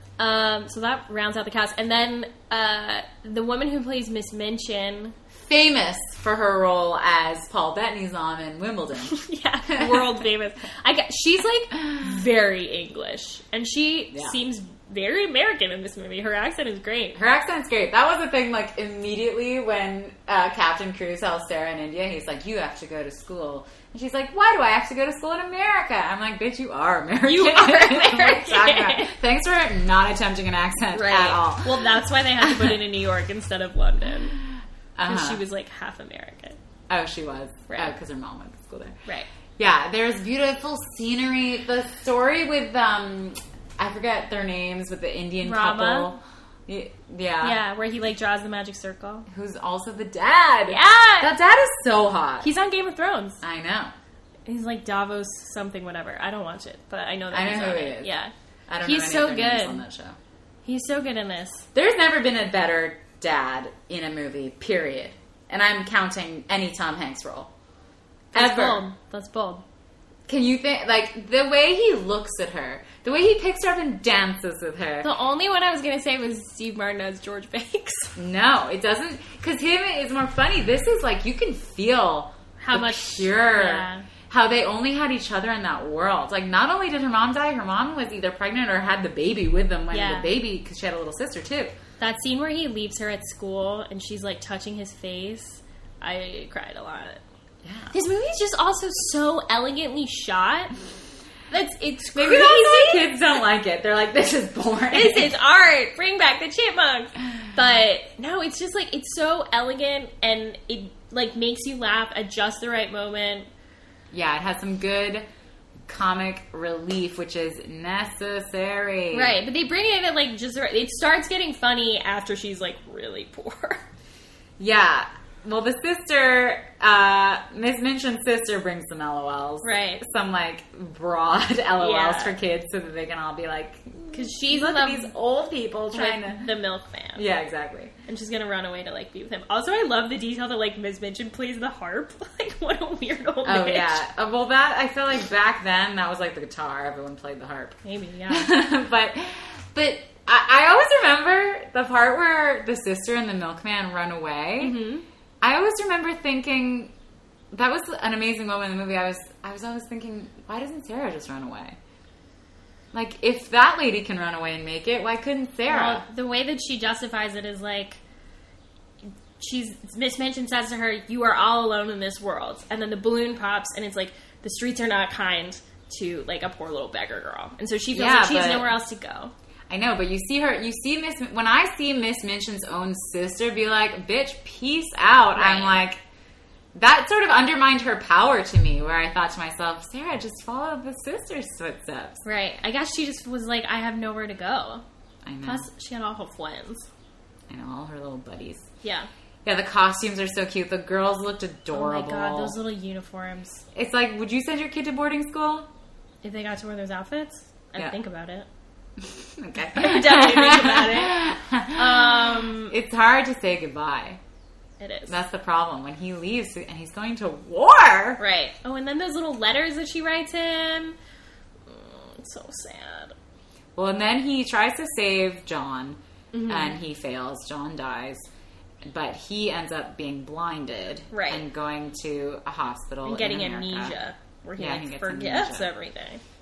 Um, so that rounds out the cast, and then uh, the woman who plays Miss Minchin, Famous for her role as Paul Bettany's mom in Wimbledon. yeah, world famous. I got, she's like very English, and she Yeah. seems very American in this movie. Her accent is great. Her accent's great. That was the thing, like, immediately when uh, Captain Cruz tells Sarah in India, he's like, You have to go to school. And she's like, Why do I have to go to school in America? I'm like, Bitch, you are American. You are What you American. talking about? Thanks for not attempting an accent at all. Well, that's why they had to put it in New York instead of London because Uh-huh. she was like half American. Oh, she was. Right. because her mom went to school there. Right. Yeah, there's beautiful scenery. The story with, um, I forget their names, but the Indian Rama? couple. Y- Yeah. yeah, where he like draws the magic circle. Who's also the dad. Yeah. That dad is so hot. He's on Game of Thrones. I know. He's like Davos something, whatever. I don't watch it, but I know that I know he's who on he it. is. Yeah, I don't He's know any so of their names good. on that show. he's so good in this. There's never been a better dad in a movie, period. And I'm counting any Tom Hanks role. That's Ever. bold. That's bold. Can you think like the way he looks at her, the way he picks her up and dances with her? The only one I was gonna say was Steve Martin's George Banks. No, it doesn't cuz him is more funny. This is like you can feel How the much- pure yeah. how they only had each other in that world. Like not only did her mom die, her mom was either pregnant or had the baby with them when Yeah. the baby cuz she had a little sister too. that scene where he leaves her at school and she's like touching his face, I cried a lot. Yeah. This movie is just also so elegantly shot. That's it's Maybe that's why crazy. kids don't like it. They're like, this is boring. This is art. Bring back the chipmunks. But no, it's just like it's so elegant and it like makes you laugh at just the right moment. yeah, it has some good comic relief, which is necessary. Right, but they bring it in at like just the right. It starts getting funny after she's like really poor. Yeah. Well, the sister, uh, Miss Minchin's sister brings some LOLs. Right. Some, like, broad LOLs Yeah. for kids so that they can all be like, Because she's look in at love these old people trying to. with the milkman. Yeah, exactly. And she's gonna run away to like be with him. Also, I love the detail that like Ms. Minchin plays the harp. Like, what a weird old Oh, bitch. yeah. Uh, well, that, I feel like back then, that was like the guitar. Everyone played the harp. Maybe, yeah. but but I, I always remember the part where the sister and the milkman run away. I always remember thinking that was an amazing moment in the movie. I was I was always thinking, why doesn't Sarah just run away? Like if that lady can run away and make it, why couldn't Sarah? Well, the way that she justifies it is like she's Miss Minchin says to her, "You are all alone in this world," and then the balloon pops, and it's like the streets are not kind to like a poor little beggar girl, and so she feels Yeah, like she has but- nowhere else to go. I know, but you see her, you see Miss. When I see Miss Minchin's own sister be like, "Bitch, peace out," I'm Right. like, that sort of undermined her power to me. Where I thought to myself, Sarah, just follow the sister's footsteps. Right. I guess she just was like, "I have nowhere to go." I know. Plus, she had awful friends. I know all her little buddies. Yeah. Yeah, the costumes are so cute. The girls looked Oh adorable. my god, those little uniforms. it's like, would you send your kid to boarding school? If they got to wear those outfits, I'd Yeah. think about it. Okay. Definitely think about it. Um, It's hard to say goodbye. it is. That's the problem. When he leaves and he's going to war. Right. Oh, and then those little letters that she writes him. Mm, it's so sad. Well, and then he tries to save John Mm-hmm. and he fails. John dies. But he ends up being blinded Right. and going to a hospital And getting in America. amnesia, where he Yeah, he like gets forgets amnesia. everything.